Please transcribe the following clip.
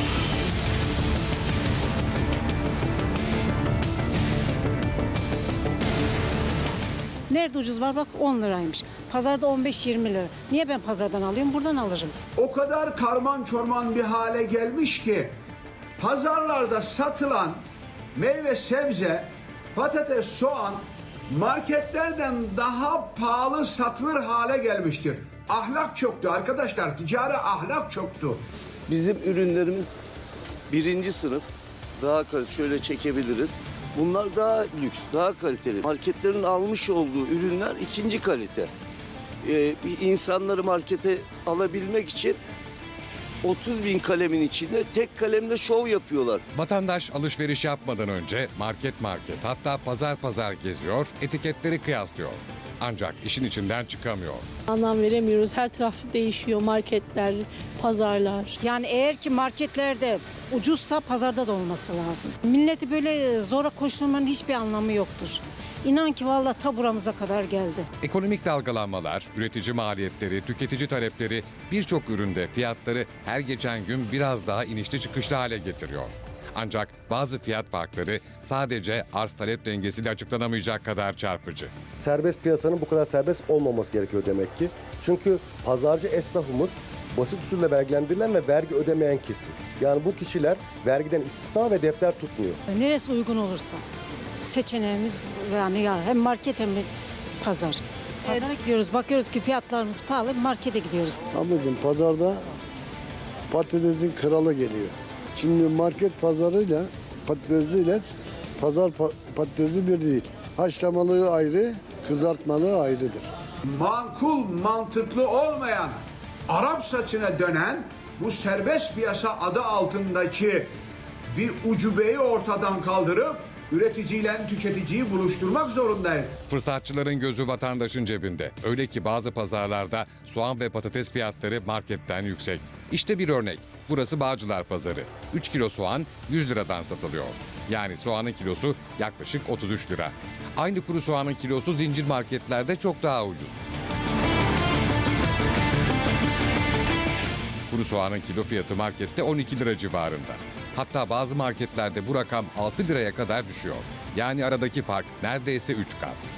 Nerede ucuz var bak 10 liraymış. Pazarda 15-20 lira. Niye ben pazardan alıyorum? Buradan alırım. o kadar karman çorman bir hale gelmiş ki pazarlarda satılan meyve sebze, patates, soğan marketlerden daha pahalı satılır hale gelmiştir. Ahlak çöktü arkadaşlar. Ticari ahlak çöktü. Bizim ürünlerimiz birinci sınıf. Daha. Şöyle çekebiliriz. Bunlar daha lüks, daha kaliteli. Marketlerin almış olduğu ürünler ikinci kalite. Ee, insanları markete alabilmek için 30 bin kalemin içinde tek kalemle şov yapıyorlar. Vatandaş alışveriş yapmadan önce market market hatta pazar pazar geziyor, etiketleri kıyaslıyor. Ancak işin içinden çıkamıyor. Anlam veremiyoruz. Her taraf değişiyor. Marketler, pazarlar. Yani eğer ki marketlerde ucuzsa pazarda da olması lazım. Milleti böyle zora koşturmanın hiçbir anlamı yoktur. İnan ki vallahi ta buramıza kadar geldi. Ekonomik dalgalanmalar, üretici maliyetleri, tüketici talepleri birçok üründe fiyatları her geçen gün biraz daha inişli çıkışlı hale getiriyor. Ancak bazı fiyat farkları sadece arz talep dengesiyle açıklanamayacak kadar çarpıcı. serbest piyasanın bu kadar serbest olmaması gerekiyor demek ki. Çünkü pazarcı esnafımız basit usulle vergilendirilen ve vergi ödemeyen kesim. Yani bu kişiler vergiden istisna ve defter tutmuyor. Neresi uygun olursa seçeneğimiz yani ya hem market hem de pazar. Pazara gidiyoruz bakıyoruz ki fiyatlarımız pahalı markete gidiyoruz. Ablacığım pazarda patatesin kralı geliyor. Şimdi market pazarıyla patatesiyle pazar pa- patatesi bir değil. Haşlamalığı ayrı, kızartmalığı ayrıdır. Makul, mantıklı olmayan Arap saçına dönen bu serbest piyasa adı altındaki bir ucubeyi ortadan kaldırıp üreticiyle tüketiciyi buluşturmak zorundayız. Fırsatçıların gözü vatandaşın cebinde. Öyle ki bazı pazarlarda soğan ve patates fiyatları marketten yüksek. İşte bir örnek. Burası Bağcılar Pazarı. 3 kilo soğan 100 liradan satılıyor. Yani soğanın kilosu yaklaşık 33 lira. Aynı kuru soğanın kilosu zincir marketlerde çok daha ucuz. Kuru soğanın kilo fiyatı markette 12 lira civarında. Hatta bazı marketlerde bu rakam 6 liraya kadar düşüyor. Yani aradaki fark neredeyse 3 kat.